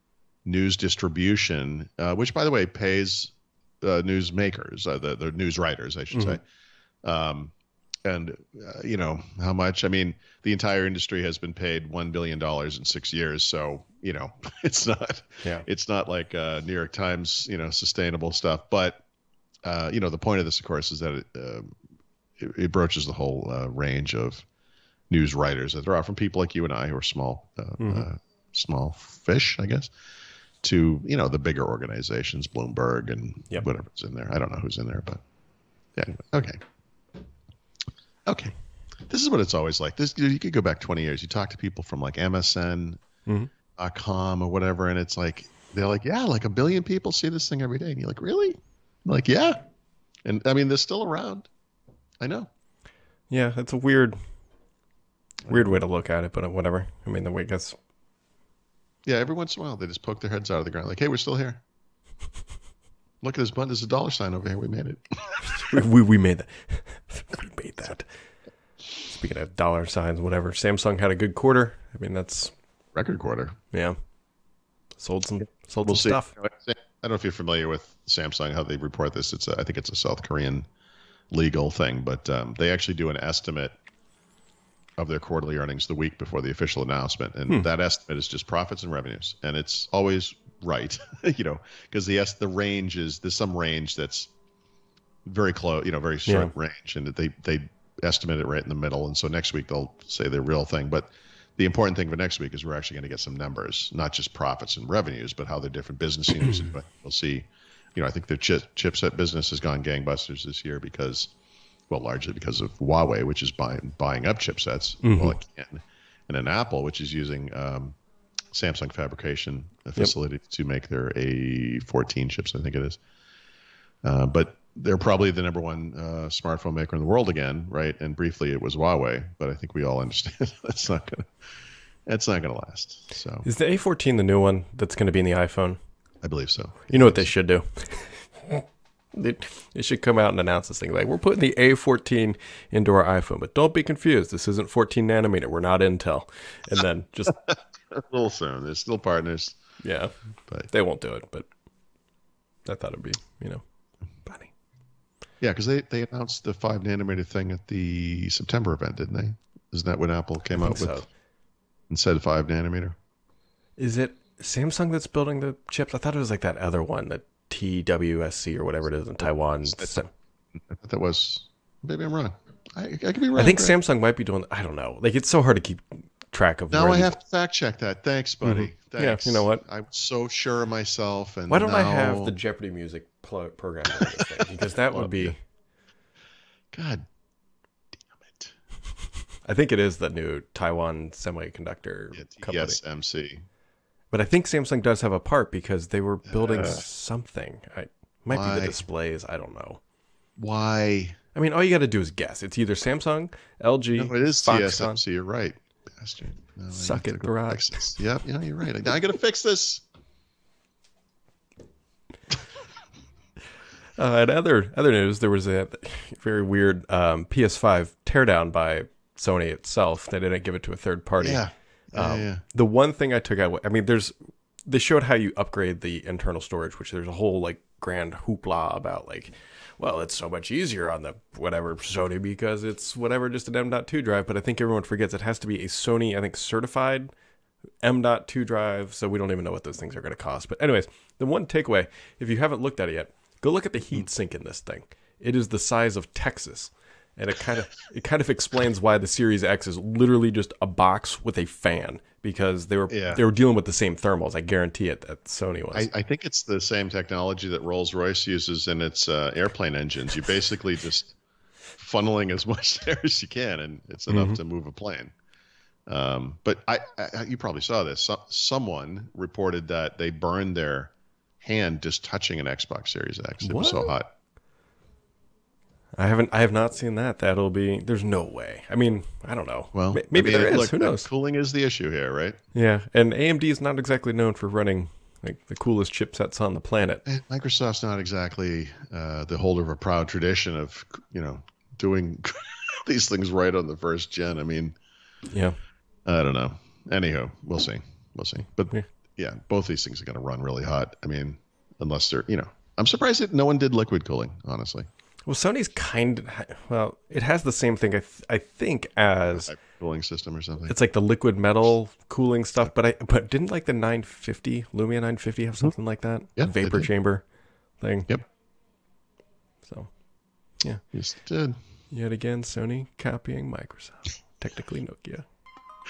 news distribution, uh, which, by the way, pays uh, news makers, uh, the, the news writers, I should Mhm. say. Um, and uh, you know how much? I mean, the entire industry has been paid one billion dollars in six years, so you know it's not Yeah. it's not like uh, New York Times, you know, sustainable stuff. But uh, you know, the point of this, of course, is that it, um it, it broaches the whole uh, range of news writers that there are from people like you and I who are small, uh, uh, small fish, I guess, to you know the bigger organizations, Bloomberg and Yep. whatever's in there. I don't know who's in there, but yeah, anyway, okay, okay. This is what it's always like. This you could go back 20 years. You talk to people from like MSN, Mhm. dot com or whatever, and it's like they're like, yeah, like a billion people see this thing every day, and you're like, really? I'm like, yeah. And I mean, they're still around. I know. Yeah, it's a weird, weird way to look at it, but whatever. I mean, the way guess Yeah, every once in a while they just poke their heads out of the ground, like, hey, we're still here. Look at this button. There's a dollar sign over here. We made it. we, we, we made that. we made that. Speaking of dollar signs, whatever. Samsung had a good quarter. I mean, that's Record quarter. yeah. Sold some sold We'll some see. stuff. I don't know if you're familiar with Samsung, how they report this. It's a, I think it's a South Korean legal thing, but um, they actually do an estimate of their quarterly earnings the week before the official announcement, and Hmm. that estimate is just profits and revenues, and it's always right, you know, because the es- the range is there's some range that's very close, you know, very short range, and they they estimate it right in the middle, and so next week they'll say the real thing, but the important thing for next week is we're actually going to get some numbers, not just profits and revenues, but how the different business units. but we'll see. You know, I think the chip, chipset business has gone gangbusters this year because, well, largely because of Huawei, which is buying buying up chipsets. Well, it can, and then Apple, which is using um, Samsung fabrication facility to make their A14 chips. I think it is. Uh, but they're probably the number one uh, smartphone maker in the world again, right? And briefly, it was Huawei, but I think we all understand that's not gonna that's not gonna last. So Is the A14 the new one that's going to be in the iPhone? I believe so. You know what they should do? they, they should come out and announce this thing like we're putting the A14 into our iPhone, but don't be confused. This isn't 14 nanometer. We're not Intel. And then just A little soon. They're still partners, yeah, but they won't do it. But I thought it'd be you know. Yeah, because they they announced the five nanometer thing at the September event, didn't they? Isn't that when Apple came out think with so. and said five nanometer? Is it Samsung that's building the chips? I thought it was like that other one, the TWSC or whatever it is in Taiwan. I that was maybe I'm wrong. I, I could be wrong. I think Greg. Samsung might be doing. I don't know. Like it's so hard to keep track of. Now I have to fact check that. Thanks, buddy. Mhm. Yeah, Thanks. you know what? I'm so sure of myself. And Why don't I have the Jeopardy music pl- program on this thing? Because that would be. God damn it. I think it is the new Taiwan semiconductor company. TSMC. But I think Samsung does have a part because they were building Uh, something. I might be the displays. I don't know. Why? I mean, all you got to do is guess. It's either Samsung, LG, No, it is Foxconn. TSMC. You're right, bastard. No, Suck it, Barack. Yep, yeah, you're right. I, I gotta fix this. Uh, and other other news, there was a very weird um, PS5 teardown by Sony itself. They didn't give it to a third party. Yeah. Yeah, Um, yeah. The one thing I took out, I mean, there's they showed how you upgrade the internal storage, which there's a whole like grand hoopla about like, well, it's so much easier on the whatever Sony because it's whatever just an M.2 drive. But I think everyone forgets it has to be a Sony, I think, certified M.2 drive. So we don't even know what those things are going to cost. But anyways, the one takeaway, if you haven't looked at it yet, go look at the heat sink in this thing. It is the size of Texas. And it kind of it kind of explains why the Series X is literally just a box with a fan because they were Yeah. they were dealing with the same thermals. I guarantee it that Sony was. I, I think it's the same technology that Rolls Royce uses in its uh, airplane engines. You basically just funneling as much air as you can, and it's enough Mm-hmm. to move a plane. Um, but I, I, you probably saw this. So, someone reported that they burned their hand just touching an Xbox Series X. It was so hot. I haven't I have not seen that. That'll be there's no way. I mean, I don't know. Well, Ma- maybe mean, there is. look, Who knows? Cooling is the issue here, right? Yeah, and AMD is not exactly known for running like the coolest chipsets on the planet. And Microsoft's not exactly uh, the holder of a proud tradition of, you know, doing these things right on the first gen. I mean, Yeah. I don't know. Anywho, we'll see. We'll see. But Yeah. Yeah, both these things are going to run really hot. I mean, unless they're, you know, I'm surprised that no one did liquid cooling, honestly. Well, Sony's kind of well, it has the same thing I, th- I think as cooling system or something. it's like the liquid metal cooling stuff, but I but didn't like the 950 Lumia 950 have mm-hmm. something like that? Yeah, vapor chamber thing. Yep. So yeah, Yes, it did. yet again, Sony copying Microsoft, technically Nokia.